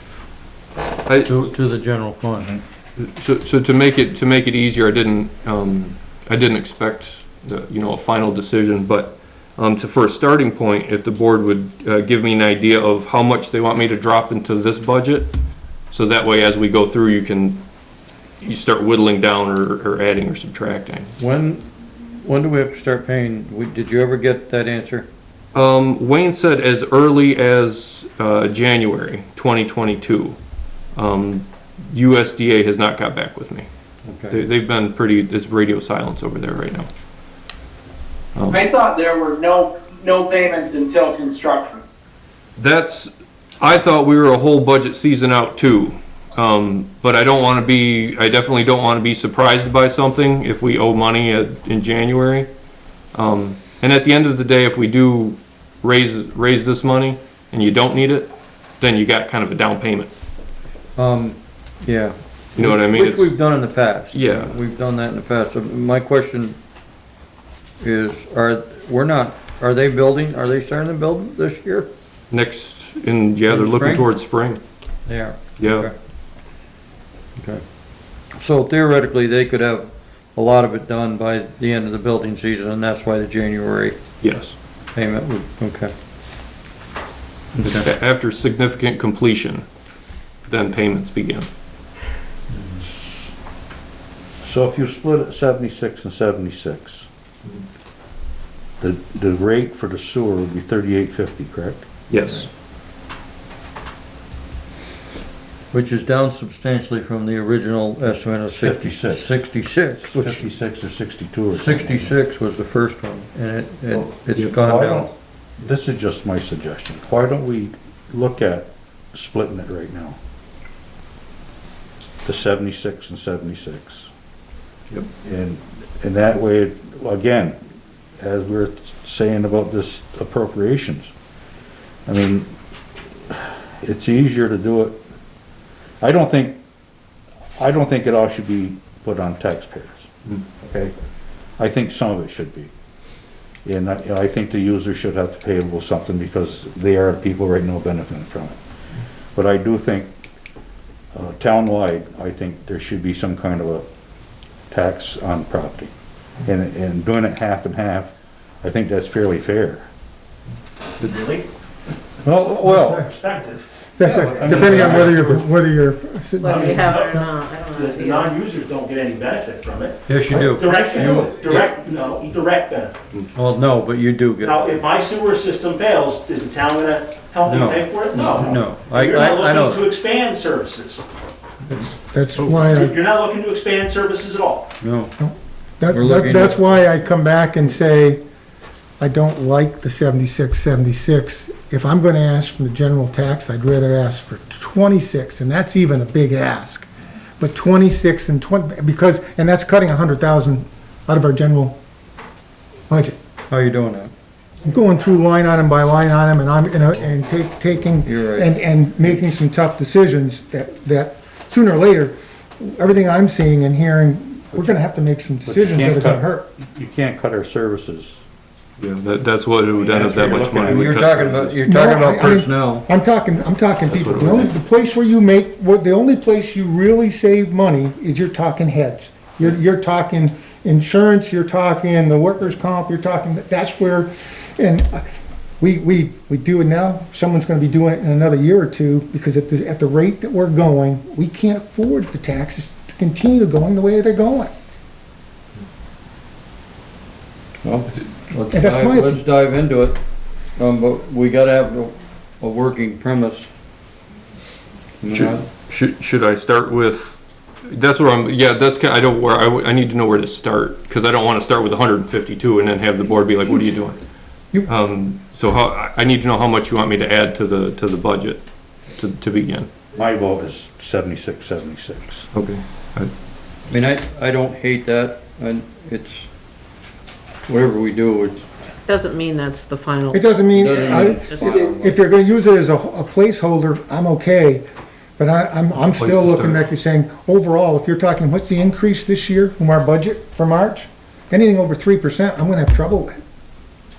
I, to, to the general fund. so, so to make it, to make it easier, I didn't, um, I didn't expect the, you know, a final decision, but, um, to, for a starting point, if the board would, uh, give me an idea of how much they want me to drop into this budget, so that way as we go through, you can, you start whittling down or, or adding or subtracting. When, when do we have to start paying? We- Did you ever get that answer? Um, Wayne said as early as uh, January 2022. Um, USDA has not got back with me. They, Okay. they've been pretty. It's radio silence over there right now. Um, I thought there were no, no payments until construction. that's. I thought we were a whole budget season out too, um, but I don't want to be. I definitely don't want to be surprised by something if we owe money at, in January. Um, and at the end of the day, if we do raise raise this money and you don't need it, then you got kind of a down payment. Um, yeah. You know what I Which- mean? Which It's- we've done in the past. Yeah. We've done that in the past. So My question is, are, we're not, are they building, are they starting to build this year? Next, and yeah, In they're looking spring? towards spring. They are. Yeah, Okay. Okay. So theoretically, they could have a lot of it done by the end of the building season, and that's why the January yes. payment would, okay. Okay. A- After significant completion, then payments begin. So if you split it seventy-six and seventy-six, the, the rate for the sewer would be thirty-eight fifty, correct? Yes. Which is down substantially from the original estimate of sixty, 56. sixty-six, which, Fifty-six or sixty-two or something. sixty-six was the first one, and it, it, it's Yeah, gone why down. don't- This is just my suggestion. Why don't we look at splitting it right now? The seventy-six and seventy-six. Yep. And, and that way, again, as we we're saying about this appropriations, I mean, it's easier to do it. I don't think, I don't think it all should be put on taxpayers, Hmm. okay? I think some of it should be. And I, I think the user should have to pay a little something because they are people right now benefiting from it. But I do think, uh, townwide, I think there should be some kind of a tax on property. And, and doing it half and half, I think that's fairly fair. Really? Well, well, Perspective. That's Yeah, I right, mean- depending on whether you're, whether you're. Whether you have it or not, I The, don't the know. non-users don't get any benefit from it. Yes, you do. Direct, direct, no, direct benefit. Well, no, but you do get, Now, if my sewer system fails, is the town gonna help No. me pay for it? No. no, I, You're I, I not looking know, to expand services. That's Oh. why, I- You're not looking to expand services at all. no. that, We're looking that- that's at- why I come back and say, I don't like the seventy-six, seventy-six. If I'm gonna ask from the general tax, I'd rather ask for twenty-six, and that's even a big ask. But twenty-six and twenty, because, and that's cutting a hundred thousand out of our general budget. How you doing that? I'm going through line item by line item, and I'm, you know, and take, taking, You're right. and, and making some tough decisions that, that sooner or later, everything I'm seeing and hearing, we're gonna have to make some but you decisions that can't are gonna cut- hurt. You can't cut our services. Yeah, that, that's what it would end up, that much money. would You're cut talking about, services. you're talking No, I- about I- personnel. I'm talking, I'm talking people, what the we're only, doing. the place where you make, where, the only place you really save money is you're talking heads. You're, you're talking insurance, you're talking the workers' comp, you're talking, that's where, and uh, we, we, we do it now, someone's gonna be doing it in another year or two, because at the, at the rate that we're going, we can't afford the taxes to continue going the way they're going. Let's And that's dive, my let's dive into it, um, but we gotta have a, a working premise. I mean, Should, should, should I start with, that's where I'm, yeah, that's, ki- I don't, where, I, w- I need to know where to start, because I don't want to start with hundred and fifty-two and then have the board be like, what are you You- doing? Um, so how, I- I need to know how much you want me to add to the, to the budget to, to begin. My vote is seventy-six, seventy-six. Okay. I mean, I, I don't hate that, and it's, whatever we do, it's, Doesn't mean that's the final. It doesn't mean, Doesn't I, mean- Just- if you're gonna use it as a, a placeholder, I'm okay. But I, I'm, I'm Place still to looking, start. like you're saying, overall, if you're talking, what's the increase this year from our budget for March? Anything over three percent, I'm gonna have trouble with.